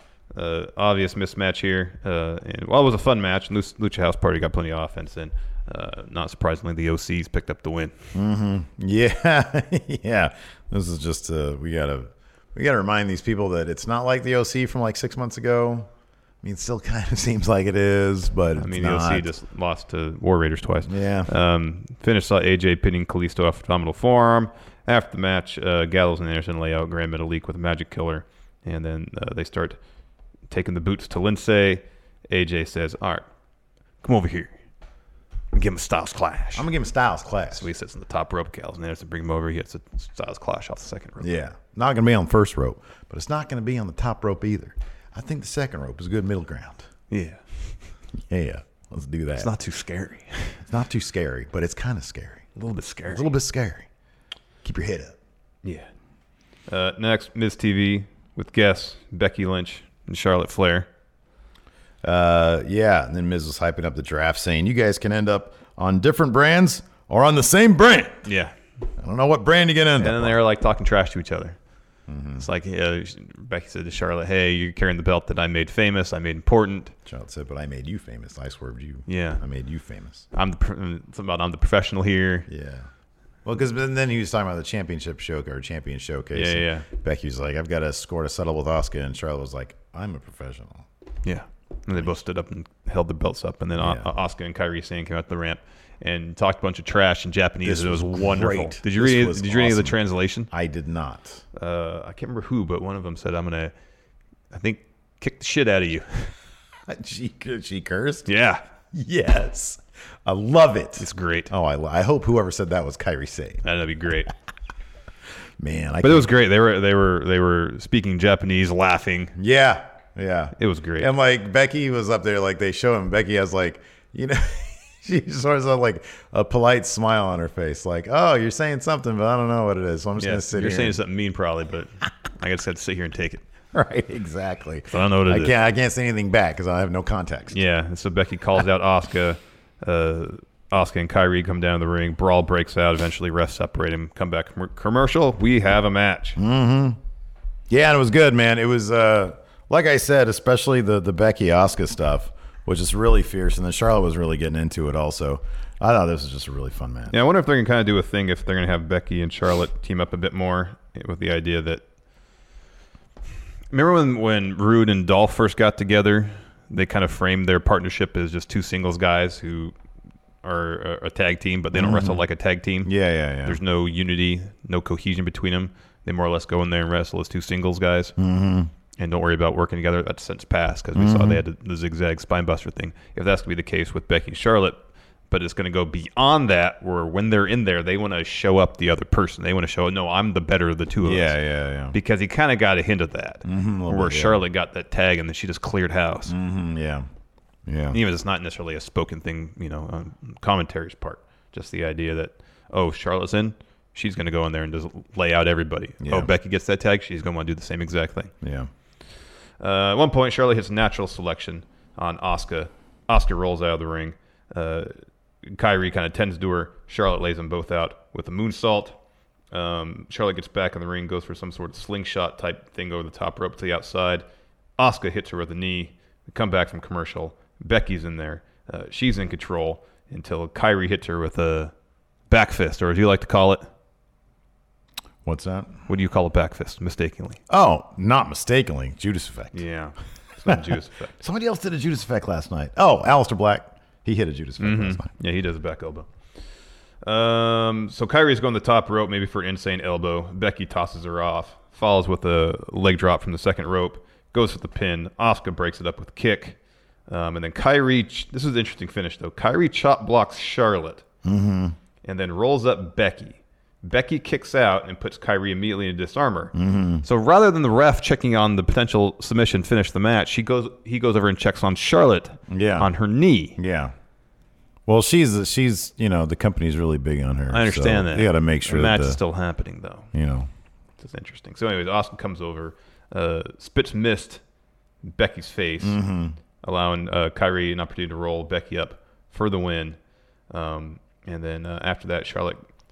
Uh, obvious mismatch here. Uh, and while it was a fun match, Lu- Lucha House Party got plenty of offense, and uh, not surprisingly, the OCs picked up the win. Yeah, yeah. This is just uh, we gotta we gotta remind these people that it's not like the OC from like six months ago. I mean, it still kind of seems like it is, but I mean, it's the not. OC just lost to War Raiders twice. Yeah. Um, finish saw AJ pinning Kalisto off abdominal forearm. After the match, uh, Gallows and Anderson lay out Grand Metalik with a Magic Killer, and then uh, they start taking the boots to Lindsay. AJ says, "All right, come over here. and Give him a Styles Clash." I'm gonna give him Styles class. So he sits in the top rope, Gallows and Anderson bring him over. He gets a Styles Clash off the second rope. yeah, not gonna be on first rope, but it's not gonna be on the top rope either. I think the second rope is a good middle ground. Yeah. Yeah, let's do that. It's not too scary. it's not too scary, but it's kind of scary. A little bit scary. It's a little bit scary. Keep your head up. Yeah. Uh, next, Ms. TV with guests Becky Lynch and Charlotte Flair. Uh, yeah, and then Miz was hyping up the draft, saying you guys can end up on different brands or on the same brand. Yeah. I don't know what brand you're gonna end And up. then they were like talking trash to each other. Mm-hmm. It's like uh, Becky said to Charlotte, "Hey, you're carrying the belt that I made famous. I made important. Child said, "But I made you famous. I swerved you. Yeah. I made you famous. I'm the pr- something about I'm the professional here. Yeah. Well, because then he was talking about the championship show or champion showcase. Yeah, and yeah. Becky was like, "I've got a score to settle with Oscar," and Charlotte was like, "I'm a professional." Yeah. And they both stood up and held their belts up. And then Yeah. Oscar and Kyrie Sane came out the ramp and talked a bunch of trash in Japanese. This and it was, was wonderful. great. Did you This read? was Did you read any of the awesome. translation? I did not. Uh, I can't remember who, but one of them said, "I'm gonna, I think, kick the shit out of you." she she cursed. yeah. Yes, I love it. It's great. Oh, I, I hope whoever said that was Kyrie Sane. That'd be great. Man, I But it was great. They were they were they were speaking Japanese, laughing. Yeah, yeah, It was great. And like Becky was up there, like they show him. Becky has like, you know, she sort of had like a polite smile on her face, like, "Oh, you're saying something, but I don't know what it is, so I'm just Yeah, gonna sit you're here." saying something mean, probably, but I just had to sit here and take it. right, exactly. I don't know what it I is. can't. I can't say anything back because I have no context. Yeah, and so Becky calls out Oscar. Uh, Oscar and Kyrie come down to the ring. Brawl breaks out. Eventually, refs separate him. Come back com- commercial. We have a match. Yeah, and it was good, man. It was uh like I said, especially the the Becky Asuka stuff, which is really fierce, and then Charlotte was really getting into it. Also, I thought this was just a really fun match. Yeah, I wonder if they're gonna kind of do a thing if they're gonna have Becky and Charlotte team up a bit more with the idea that. Remember when when Rude and Dolph first got together, they kind of framed their partnership as just two singles guys who are a, a tag team, but they don't wrestle like a tag team. Yeah, yeah, yeah. There's no unity, no cohesion between them. They more or less go in there and wrestle as two singles guys, mm-hmm. and don't worry about working together. That's since passed because we saw Mm-hmm. they had the zigzag spine buster thing. If that's gonna be the case with Becky and Charlotte, but it's gonna go beyond that, where when they're in there, they want to show up the other person. They want to show, no, I'm the better of the two of us. yeah, Mm-hmm, yeah, yeah. Because he kind of got a hint of that, where Charlotte got that tag and then she just cleared house. Mm, yeah, yeah. Even if it's not necessarily a spoken thing, you know, on commentary's part. Just the idea that, oh, Charlotte's in, she's going to go in there and just lay out everybody. Yeah. Oh, Becky gets that tag, she's going to want to do the same exact thing. yeah. Uh, at one point, Charlotte hits natural selection on Oscar. Oscar rolls out of the ring. Uh, Kyrie kind of tends to her. Charlotte lays them both out with a moonsault. Um, Charlotte gets back in the ring, goes for some sort of slingshot type thing over the top rope to the outside. Oscar hits her with a knee. We come back from commercial. Becky's in there. Uh, she's in control until Kyrie hits her with a back fist, or as you like to call it, What's that? what do you call a back fist? Mistakenly. Oh, not mistakenly, Judas effect. Yeah. It's not Judas effect. Somebody else did a Judas effect last night. Oh, Alistair Black. He hit a Judas effect Mm-hmm. last night. Yeah, he does a back elbow. Um, so Kyrie's going the top rope, maybe for an insane elbow. Becky tosses her off, follows with a leg drop from the second rope, goes for the pin. Oscar breaks it up with a kick, um, and then Kyrie. ch- This is an interesting finish though. Kyrie chop blocks Charlotte, and then rolls up Becky. Becky kicks out and puts Kyrie immediately into disarmor. So rather than the ref checking on the potential submission finish the match, she goes he goes over and checks on Charlotte Yeah. on her knee. Yeah. Well, she's she's you know the company's really big on her. I understand so that. You got to make sure the that match the, is still happening though. you know. It's interesting. So, anyways, Austin comes over, uh, spits mist in Becky's face, Mm-hmm. allowing uh, Kyrie an opportunity to roll Becky up for the win. Um, and then uh, after that, Charlotte